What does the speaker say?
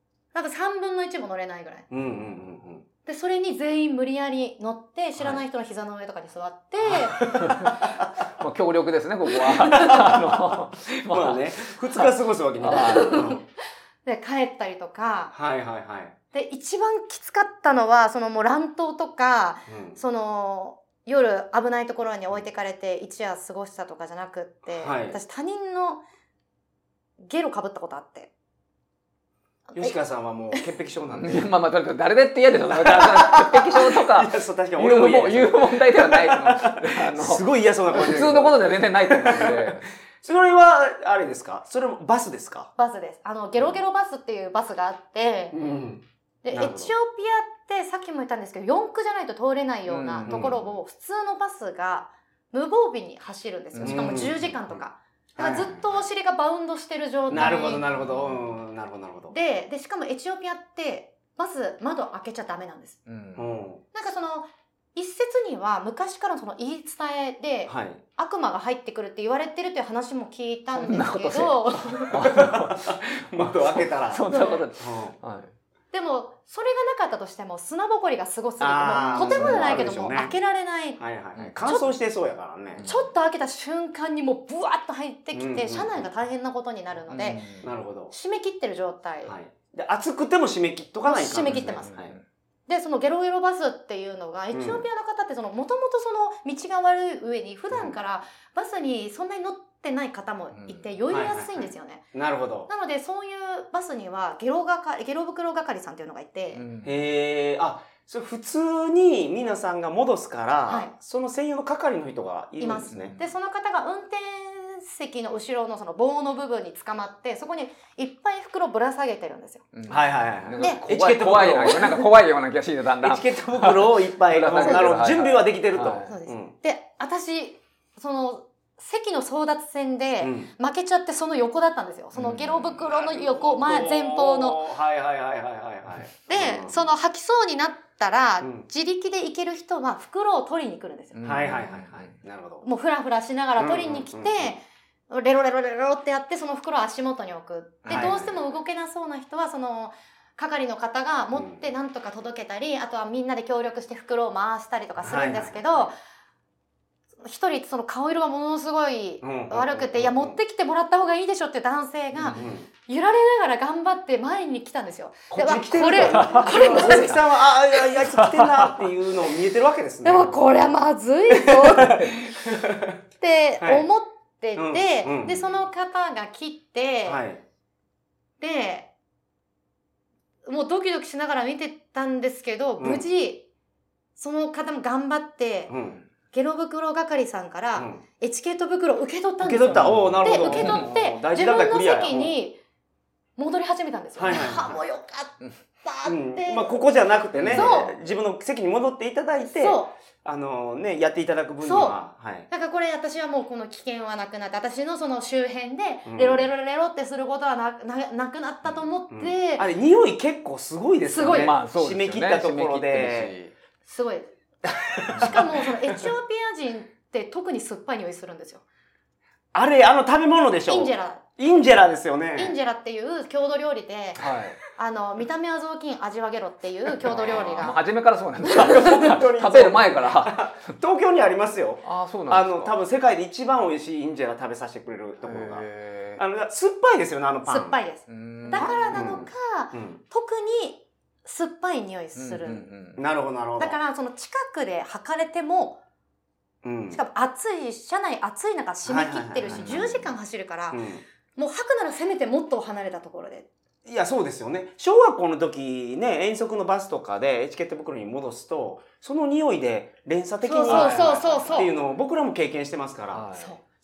なんか3分の1も乗れないぐらいうんうんうんうんでそれに全員無理やり乗って知らない人の膝の上とかに座って、まあ協力ですねここ は。あのまあ。ね2日過ごすわけにはいかないうん で帰ったりとかはいはいはいで一番きつかったのはそのもう乱闘とかうんその夜危ないところに置いてかれて一夜過ごしたとかじゃなくって、はい私他人のゲロかぶったことあって吉川さんはもう潔癖症なんで。いまあまあ、だから誰だって嫌でしょ。だから潔癖症とかや、そう、確かに言俺うもも嫌言うで問題ではない と思う。あのす。すごい嫌そうな感じ。普通のことじゃ全然ないと思うんで。それは、あれですかそれもバスですかバスですあのゲロゲロバスっていうバスがあって、ん。でエチなるオほどピアってさっきも言ったんですけど4区じゃないと通れないよううんうなんところを普通のバスが無防備に走るんですよしかもうん10時間とか、だからずっとお尻がバウンドしてる状態なるほどなるほど、うん、なるほどなるほど。ででしかもエチオピアってまず窓開けちゃダメなんですうんううんん、なんかその一説には昔からのその言い伝えではい。悪魔が入ってくるって言われてるっていう話も聞いたんですけそんなどあ 窓を開けたら。の そんなことうはいでもそれがなかったとしても砂ぼこりがすごすぎてあーもうとてもじゃないけどそうもあうるでしょうね開けられないんはいはいはういん。乾燥してそうやからね。ちょっと開けた瞬間にもうブワッと入ってうんきうんうてん車内が大変なことになるのでうんなるほど。締め切ってる状態はい。で、暑くても締め切っとかないかんですね締め切ってますはい。でそのゲロゲロバスっていうのがエチオピアの方ってもともとその道が悪い上に普段からバスにそんなに乗ってない方もいて酔いやすいんですよね。なるほど。なのでそういうバスにはゲロがかゲロ袋係さんっていうのがいて、うんへえ、あ、それ普通に皆さんが戻すから、はいその専用の係の人がいるんですいまねす。でその方が運転席の後ろのその棒の部分に捕まってそこにいっぱい袋ぶら下げてるんですよ。うんはいはいはい。なんかでエ怖チケッいト怖いようななんか怖いような気がしてきただんだんエチケット袋をいっぱい、ぶら下げてるなるほはいどはい準備はできてると。はいそうですうんで私その席の争奪戦うでん負けちゃってその横だったんですよ。そのゲロ袋の横、前前方の。。はいはいはいはいはいはい。で、うんその吐きそうになったら、うん自力で行ける人は袋を取りに来るんですよ、うんはいはいはいはい。なるほど。もうフラフラしながら取りに来て、うんうんレロレロレロってやってその袋を足元に置くで、はいどうしても動けなそうな人はその係の方が持ってなんとか届けたり、あとはみんなで協力して袋を回したりとかするんですけどはいはいは一、人その顔色がものすごいうん悪くて、いや持ってきてもらった方がいいでしょっていう男性がうん揺られながら頑張って前に来たんですよ。こっちに来てるこれからこれ佐々木さんは、ああ、いやいや、来てんなっていうのを見えてるわけです ね。でもこれはまずいぞって はい思ってて、うんうんでその方が来て、はい。でもうドキドキしながら見てたんですけどうん無事、その方も頑張って、うん。ゲロ袋係さんかうらんエチケット袋を受け取ったん受でけすよ。取った。おお、なるほでど。受け取ってうん大自事だったら分のクリアや席。に戻り始めたんですよ。はいはいはいあもうよかったうっんて、まあ、ここじゃなくてねそう、自分の席に戻っていただいて、そうあのね、やっていただく分には、はい。なんかこれ私はもうこの危険はなくなって私のその周辺でうんレロレロレロってすることはなななくなったと思って、うんあれ、匂い結構すごいですよね。すごいまあそうですよ締めね切ったところで。すごいしかもそのエチオピア人って特に酸っぱい匂いするんですよあれ、あの食べ物でしょインジェラインジェラですよね。インジェラっていう郷土料理締め切ってるでしはいあの見た目は雑巾味はゲロっていう郷土料理もうが初めからそ うなんです本当に食べる前からあ東京にありますよ。 あそうなあんですの、か多分世界で一番美味しいインジェラ食べさせてくれるところが。へーあの、酸っぱいですよね、あのパン。酸っぱい。いですうーんだからなのか、うん。特に酸っぱい匂いする、うんうんうんなるほど、なるほど。だからその近くで履かれてもうん。しかも暑い車内暑い中締め切ってるしはいはいはいはい10時間走るから、うもう吐くならせめてもっと離れたところでん、いや、そうですよね。小学校の時、ね、遠足のバスとかでエチケット袋に戻すと、その匂いで連鎖的にそうそうそうそうそうっていうのを僕らも経験してますから、はいそう